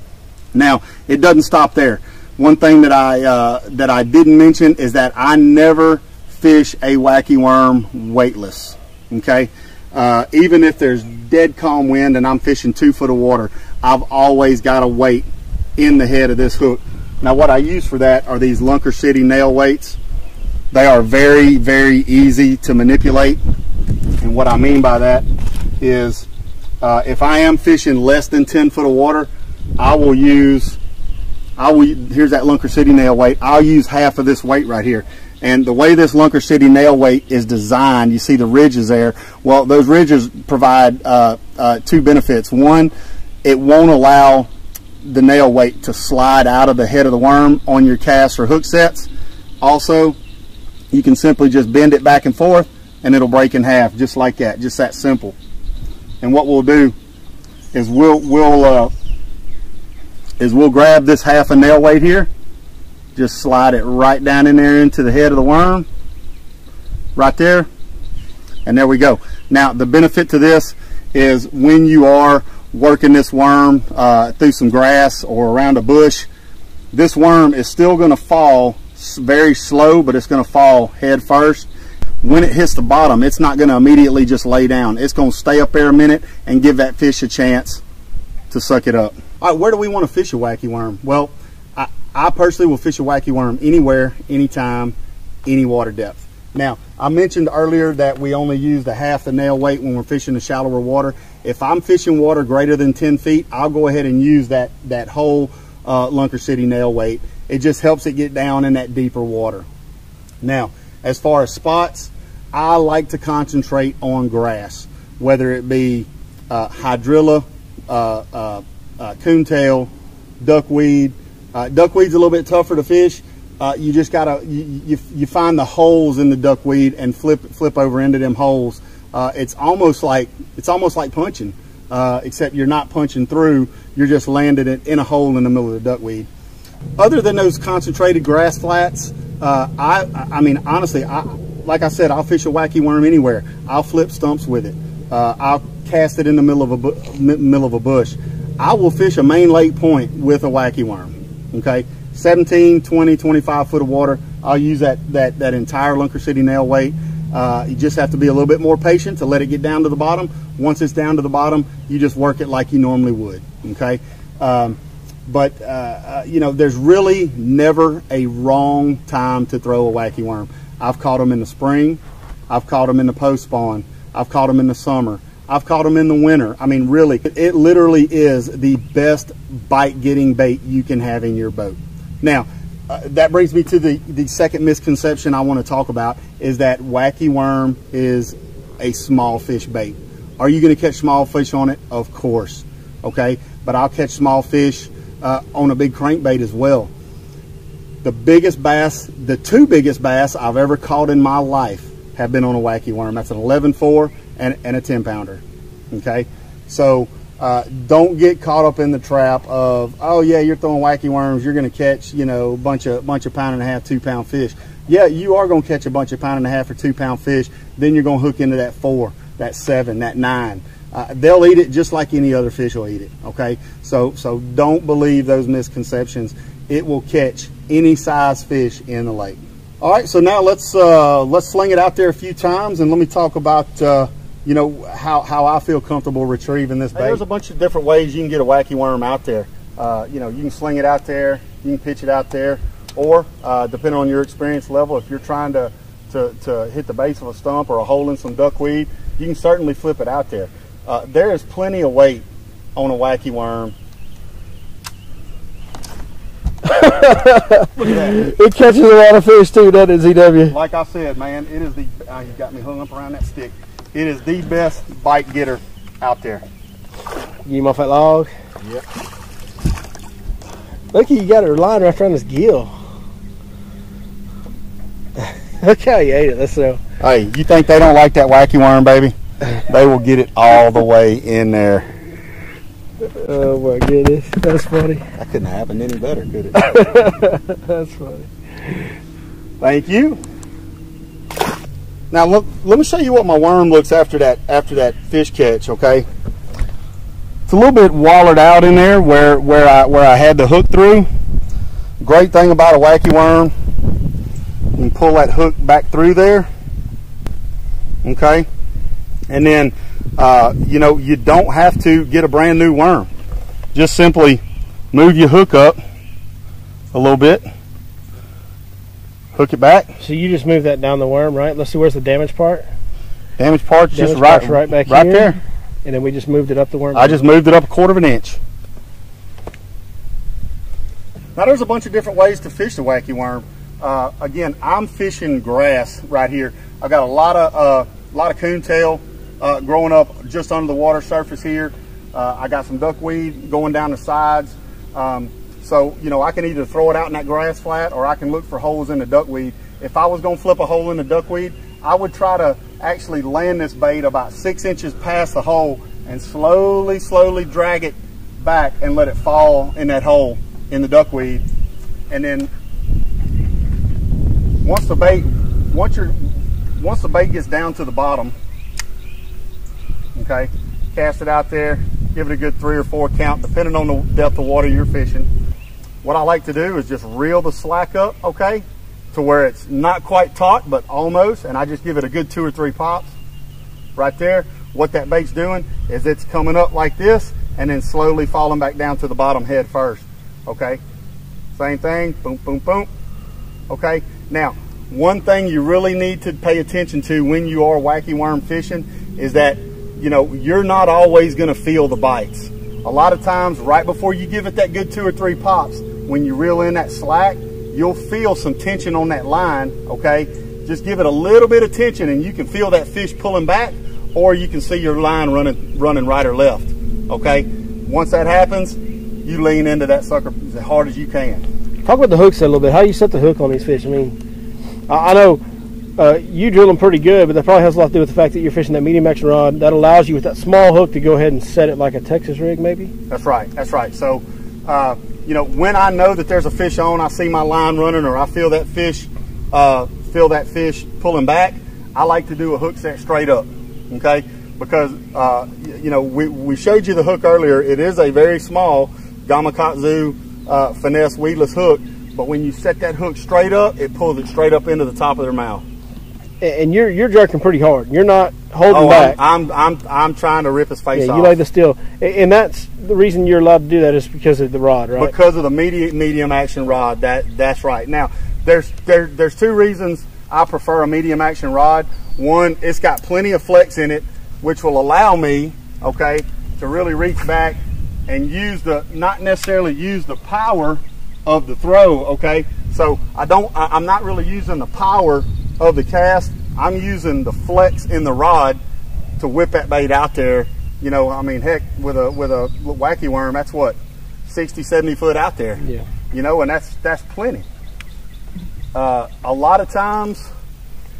now, it doesn't stop there. One thing that I uh, that I didn't mention is that I never fish a wacky worm weightless. Okay, uh, even if there's dead calm wind and I'm fishing two foot of water, I've always got a weight in the head of this hook. Now, what I use for that are these Lunker City nail weights. They are very, very easy to manipulate. And what I mean by that is uh, if I am fishing less than 10 foot of water, I will use, I will, here's that Lunker City nail weight. I'll use half of this weight right here. And the way this Lunker City nail weight is designed, you see the ridges there. Well, those ridges provide uh, uh, two benefits. One, it won't allow the nail weight to slide out of the head of the worm on your cast or hook sets. Also, you can simply just bend it back and forth and it'll break in half just like that, just that simple. And what we'll do is we'll, we'll, uh, is we'll grab this half a nail weight here just slide it right down in there into the head of the worm right there and there we go. Now the benefit to this is when you are working this worm uh, through some grass or around a bush this worm is still going to fall very slow but it's going to fall head first. When it hits the bottom it's not going to immediately just lay down. It's going to stay up there a minute and give that fish a chance to suck it up all right where do we want to fish a wacky worm well I personally will fish a wacky worm anywhere, anytime, any water depth. Now, I mentioned earlier that we only use the half the nail weight when we're fishing the shallower water. If I'm fishing water greater than 10 feet, I'll go ahead and use that, that whole uh, Lunker City nail weight. It just helps it get down in that deeper water. Now, as far as spots, I like to concentrate on grass, whether it be uh, hydrilla, uh, uh, coontail, duckweed, uh, duckweed's a little bit tougher to fish. Uh, you just gotta you, you, you, find the holes in the duckweed and flip flip over into them holes. Uh, it's almost like it's almost like punching, uh, except you're not punching through. You're just landing it in a hole in the middle of the duckweed. Other than those concentrated grass flats, uh, I I mean honestly, I, like I said, I'll fish a wacky worm anywhere. I'll flip stumps with it. I'll cast it in the middle of a middle of a bush. I will fish a main lake point with a wacky worm okay? 17 20 25 foot of water. I'll use that that that entire lunker city nail weight. Uh, you just have to be a little bit more patient to let it get down to the bottom. Once it's down to the bottom you just work it like you normally would okay? Um, but uh, uh, you know there's really never a wrong time to throw a wacky worm. I've caught them in the spring. I've caught them in the post spawn. I've caught them in the summer I've caught them in the winter. I mean, really, it literally is the best bite getting bait you can have in your boat. Now, uh, that brings me to the, the second misconception I want to talk about is that wacky worm is a small fish bait. Are you going to catch small fish on it? Of course. Okay. But I'll catch small fish uh, on a big crankbait as well. The biggest bass, the two biggest bass I've ever caught in my life have been on a wacky worm. That's an 11-4 and, and a 10 pounder. Okay, so uh, don't get caught up in the trap of oh yeah you're throwing wacky worms you're going to catch you know a bunch of bunch of pound and a half two pound fish. Yeah you are going to catch a bunch of pound and a half or two pound fish then you're going to hook into that four that seven that nine. Uh, they'll eat it just like any other fish will eat it okay? So so don't believe those misconceptions. It will catch any size fish in the lake all right so now let's uh, let's sling it out there a few times and let me talk about uh, you know, how, how I feel comfortable retrieving this bait. Hey, there's a bunch of different ways you can get a wacky worm out there. Uh, you know, you can sling it out there, you can pitch it out there, or uh, depending on your experience level, if you're trying to, to, to hit the base of a stump or a hole in some duckweed, you can certainly flip it out there. Uh, there is plenty of weight on a wacky worm. It catches a lot of fish too, doesn't it, ZW? Like I said, man, it is the, uh, you got me hung up around that stick. It is the best bite getter out there. Get him off that log? Yep. Look, you got her line right around his gill. Look how he ate it. Let's go. Hey, you think they don't like that wacky worm, baby? they will get it all the way in there. Oh my goodness, that's funny. That couldn't happen any better, could it? that's funny. Thank you. Now look, let me show you what my worm looks after that after that fish catch. Okay, it's a little bit wallered out in there where where I where I had the hook through. Great thing about a wacky worm, you can pull that hook back through there. Okay, and then uh, you know you don't have to get a brand new worm. Just simply move your hook up a little bit hook it back. So you just move that down the worm, right? Let's see where's the damage part. Damage part's damage just right, right back right here. there. And then we just moved it up the worm. I just moved it up a quarter of an inch. Now there's a bunch of different ways to fish the wacky worm. Uh, again, I'm fishing grass right here. I've got a lot of uh, lot of coontail uh, growing up just under the water surface here. Uh, I got some duckweed going down the sides. Um, so, you know, I can either throw it out in that grass flat or I can look for holes in the duckweed. If I was going to flip a hole in the duckweed, I would try to actually land this bait about six inches past the hole and slowly, slowly drag it back and let it fall in that hole in the duckweed. And then once the bait, once your once the bait gets down to the bottom, okay, cast it out there, give it a good three or four count, depending on the depth of water you're fishing. What I like to do is just reel the slack up, okay, to where it's not quite taut, but almost, and I just give it a good two or three pops right there. What that bait's doing is it's coming up like this and then slowly falling back down to the bottom head first, okay? Same thing, boom, boom, boom, okay? Now, one thing you really need to pay attention to when you are wacky worm fishing is that you know, you're not always going to feel the bites. A lot of times, right before you give it that good two or three pops, when you reel in that slack, you'll feel some tension on that line, okay? Just give it a little bit of tension and you can feel that fish pulling back or you can see your line running, running right or left, okay? Once that happens, you lean into that sucker as hard as you can. Talk about the hooks a little bit. How you set the hook on these fish? I mean, I know uh, you drill them pretty good, but that probably has a lot to do with the fact that you're fishing that medium action rod. That allows you with that small hook to go ahead and set it like a Texas rig, maybe. That's right. That's right. So, uh, you know, when I know that there's a fish on, I see my line running, or I feel that fish, uh, feel that fish pulling back. I like to do a hook set straight up. Okay, because uh, you know we, we showed you the hook earlier. It is a very small Gamakatsu uh, finesse weedless hook, but when you set that hook straight up, it pulls it straight up into the top of their mouth and you're you're jerking pretty hard. You're not holding oh, back. I'm, I'm I'm I'm trying to rip his face yeah, off. You like the steel, and that's the reason you're allowed to do that is because of the rod, right? Because of the medium medium action rod. That that's right. Now there's there there's two reasons I prefer a medium action rod. One, it's got plenty of flex in it, which will allow me, okay, to really reach back and use the not necessarily use the power of the throw. Okay, so I don't I, I'm not really using the power of the cast, I'm using the flex in the rod to whip that bait out there. You know, I mean, heck, with a with a wacky worm, that's what 60, 70 foot out there. Yeah. You know, and that's that's plenty. Uh, a lot of times,